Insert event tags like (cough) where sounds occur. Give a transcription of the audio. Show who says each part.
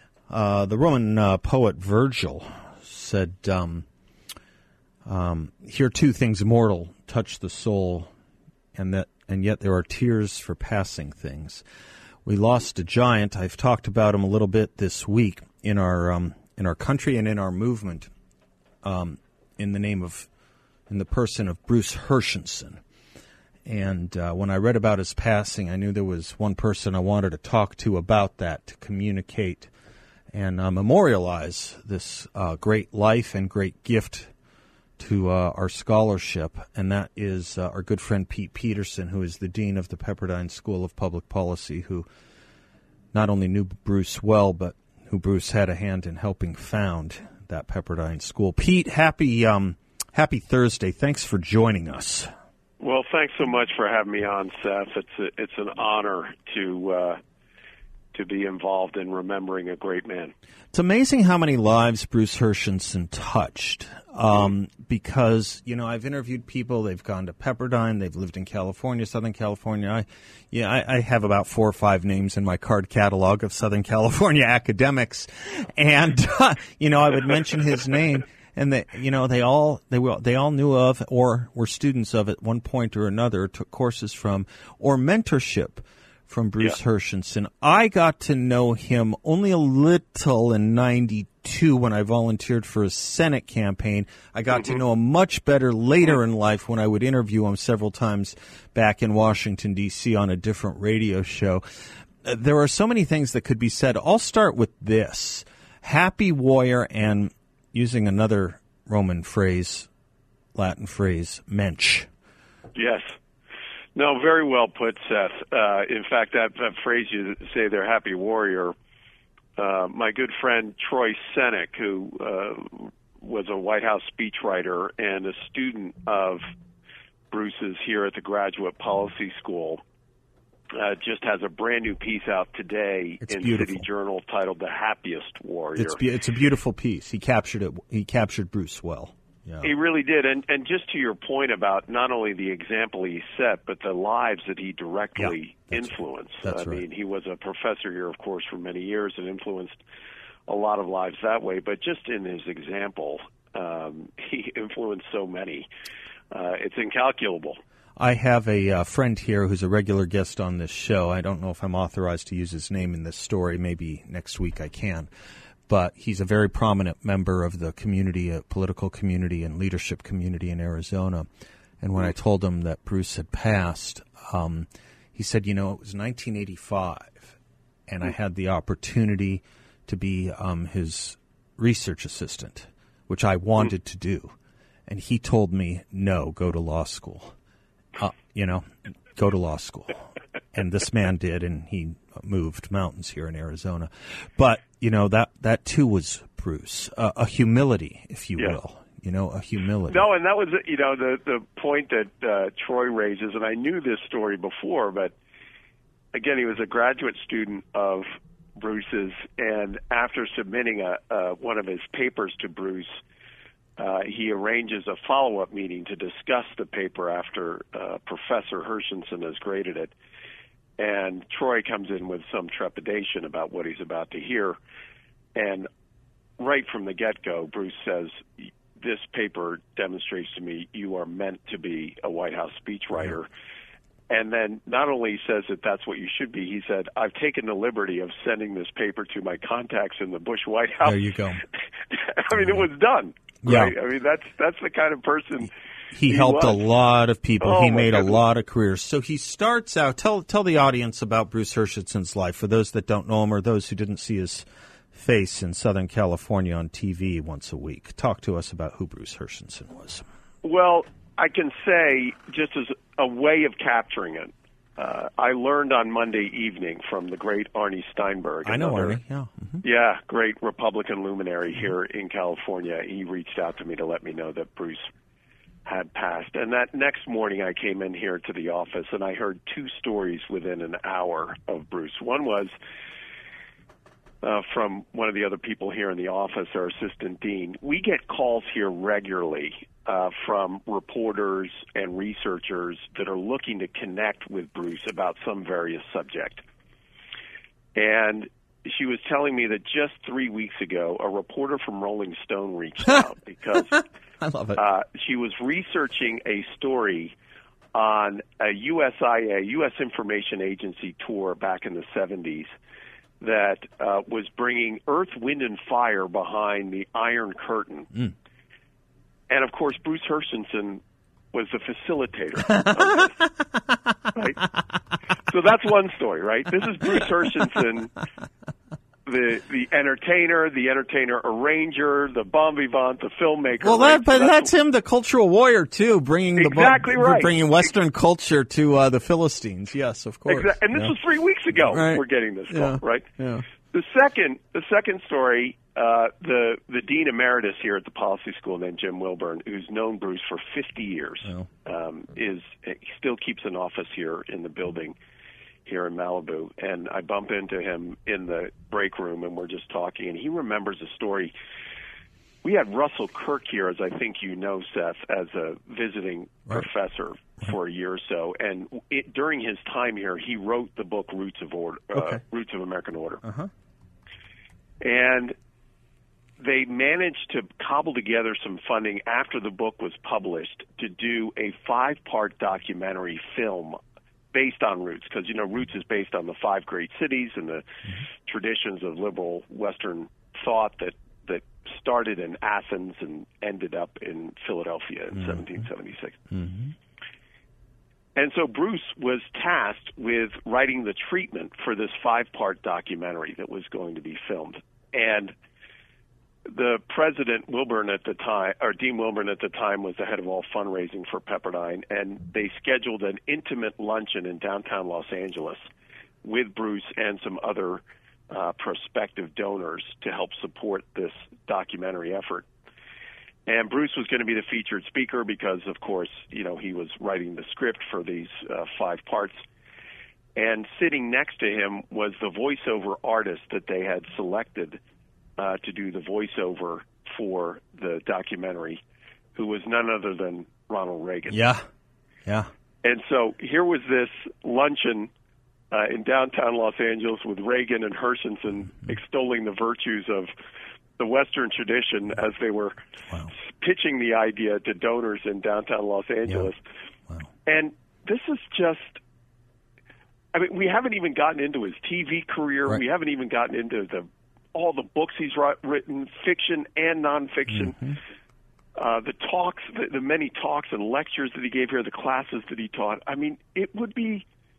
Speaker 1: Uh, the Roman uh, poet Virgil said, um, um, "Here two things mortal touch the soul, and that, and yet there are tears for passing things." We lost a giant. I've talked about him a little bit this week in our um, in our country and in our movement, um, in the name of, in the person of Bruce Herschensohn. And uh, when I read about his passing, I knew there was one person I wanted to talk to about that, to communicate and uh, memorialize this uh, great life and great gift to uh, our scholarship. And that is uh, our good friend Pete Peterson, who is the Dean of the Pepperdine School of Public Policy, who not only knew Bruce well, but who Bruce had a hand in helping found that Pepperdine School. Pete, happy, um, happy Thursday. Thanks for joining us.
Speaker 2: Well, thanks so much for having me on, Seth. It's a, it's an honor to uh, to be involved in remembering a great man.
Speaker 1: It's amazing how many lives Bruce Herschensohn touched. Um, because you know, I've interviewed people. They've gone to Pepperdine. They've lived in California, Southern California. I, yeah, I, I have about four or five names in my card catalog of Southern California (laughs) academics, and uh, (laughs) you know, I would mention his name and they you know they all they were they all knew of or were students of at one point or another took courses from or mentorship from Bruce yeah. Herschensohn. I got to know him only a little in 92 when I volunteered for a Senate campaign. I got mm-hmm. to know him much better later in life when I would interview him several times back in Washington, D.C. on a different radio show. Uh, there are so many things that could be said. I'll start with this. Happy Warrior and using another Roman phrase, Latin phrase, mensch.
Speaker 2: Yes. No, very well put, Seth. Uh, in fact, that, that phrase you say, "they're happy warrior." Uh, my good friend Troy Senik, who uh, was a White House speechwriter and a student of Bruce's here at the Graduate Policy School, uh, just has a brand new piece out today
Speaker 1: it's
Speaker 2: in
Speaker 1: beautiful.
Speaker 2: City Journal titled "The Happiest Warrior."
Speaker 1: It's be- it's a beautiful piece. He captured it. He captured Bruce well. Yeah.
Speaker 2: He really did, and and just to your point about not only the example he set, but the lives that he directly
Speaker 1: yeah,
Speaker 2: that's influenced.
Speaker 1: Right. That's
Speaker 2: I
Speaker 1: right.
Speaker 2: mean, he was a professor here, of course, for many years, and influenced a lot of lives that way. But just in his example, um, (laughs) he influenced so many. Uh, it's incalculable.
Speaker 1: I have a uh, friend here who's a regular guest on this show. I don't know if I'm authorized to use his name in this story. Maybe next week I can. But he's a very prominent member of the community, uh, political community, and leadership community in Arizona. And when I told him that Bruce had passed, um, he said, "You know, it was 1985, and I had the opportunity to be um, his research assistant, which I wanted to do." And he told me, "No, go to law school." You know, go to law school. And this man did, and he moved mountains here in Arizona. But you know that that too was Bruce, uh, a humility, if you
Speaker 2: Yeah.
Speaker 1: will. You know, a humility.
Speaker 2: No, and that was you know the the point that uh, Troy raises, and I knew this story before, but again, he was a graduate student of Bruce's, and after submitting a, uh, one of his papers to Bruce, uh, he arranges a follow up meeting to discuss the paper after uh, Professor Herschensohn has graded it. And Troy comes in with some trepidation about what he's about to hear. And right from the get go, Bruce says, This paper demonstrates to me you are meant to be a White House speechwriter. And then not only says that that's what you should be, he said, I've taken the liberty of sending this paper to my contacts in the Bush White House.
Speaker 1: There you go. (laughs)
Speaker 2: I mean, it was done.
Speaker 1: Yeah.
Speaker 2: Right? I mean, that's that's the kind of person
Speaker 1: he,
Speaker 2: he
Speaker 1: helped a lot of people.
Speaker 2: Oh,
Speaker 1: he made a lot of careers. So he starts out. Tell tell the audience about Bruce Herschensohn's life for those that don't know him or those who didn't see his face in Southern California on TV once a week. Talk to us about who Bruce Herschensohn was.
Speaker 2: Well, I can say just as a way of capturing it. Uh, I learned on Monday evening from the great Arnie Steinberg.
Speaker 1: I know Arnie. Yeah. hmm
Speaker 2: Yeah, great Republican luminary here in California. He reached out to me to let me know that Bruce had passed. And that next morning, I came in here to the office and I heard two stories within an hour of Bruce. One was uh, from one of the other people here in the office, our assistant dean. We get calls here regularly uh, from reporters and researchers that are looking to connect with Bruce about some various subject. and she was telling me that just three weeks ago, a reporter from Rolling Stone reached (laughs) out because (laughs)
Speaker 1: I love it.
Speaker 2: uh, she was researching a story on a USIA, U.S. Information Agency tour back in the 70s that uh, was bringing Earth, Wind, and Fire behind the Iron Curtain.
Speaker 1: Mm.
Speaker 2: And of course, Bruce Herschensohn was the facilitator. this, right? So that's one story, right? This is Bruce Herschensohn, the the entertainer, the entertainer arranger, the bon vivant, the filmmaker.
Speaker 1: well,
Speaker 2: right?
Speaker 1: that, but
Speaker 2: So
Speaker 1: that's him, the cultural warrior too, bringing the
Speaker 2: Exactly right.
Speaker 1: bringing Western culture to uh, the Philistines. Yes, of course.
Speaker 2: Exa- and this
Speaker 1: Yeah.
Speaker 2: was three weeks ago.
Speaker 1: Right.
Speaker 2: We're getting this call,
Speaker 1: Yeah.
Speaker 2: right?
Speaker 1: Yeah.
Speaker 2: The second, the second story, uh, the the dean emeritus here at the policy school, named Jim Wilburn, who's known Bruce for 50 years,
Speaker 1: Oh.
Speaker 2: um, is he still keeps an office here in the building here in Malibu. And I bump into him in the break room, and we're just talking, and he remembers a story. We had Russell Kirk here, as I think you know, Seth, as a visiting
Speaker 1: Right.
Speaker 2: professor for a year or so, and it, during his time here, he wrote the book Roots of Order, uh,
Speaker 1: Okay.
Speaker 2: Roots of American Order,
Speaker 1: Uh-huh.
Speaker 2: and they managed to cobble together some funding after the book was published to do a five-part documentary film based on Roots, because you know Roots is based on the five great cities and the mm-hmm. traditions of liberal Western thought that that started in Athens and ended up in Philadelphia in mm-hmm. 1776. Mm-hmm. And so Bruce was tasked with writing the treatment for this five part documentary that was going to be filmed. And the president Wilburn at the time, or Dean Wilburn at the time, was the head of all fundraising for Pepperdine, and they scheduled an intimate luncheon in downtown Los Angeles with Bruce and some other uh, prospective donors to help support this documentary effort. And Bruce was going to be the featured speaker because, of course, you know, he was writing the script for these uh, five parts. And sitting next to him was the voiceover artist that they had selected uh, to do the voiceover for the documentary, who was none other than Ronald Reagan.
Speaker 1: Yeah. Yeah.
Speaker 2: And so here was this luncheon uh, in downtown Los Angeles with Reagan and Herschensohn extolling the virtues of the Western tradition as they were
Speaker 1: Wow.
Speaker 2: pitching the idea to donors in downtown Los Angeles.
Speaker 1: Wow.
Speaker 2: And this is just. I mean, we haven't even gotten into his TV career.
Speaker 1: Right.
Speaker 2: We haven't even gotten into the all the books he's written, fiction and nonfiction.
Speaker 1: Mm-hmm.
Speaker 2: Uh, the talks, the, the many talks and lectures that he gave here, the classes that he taught. I mean, it would be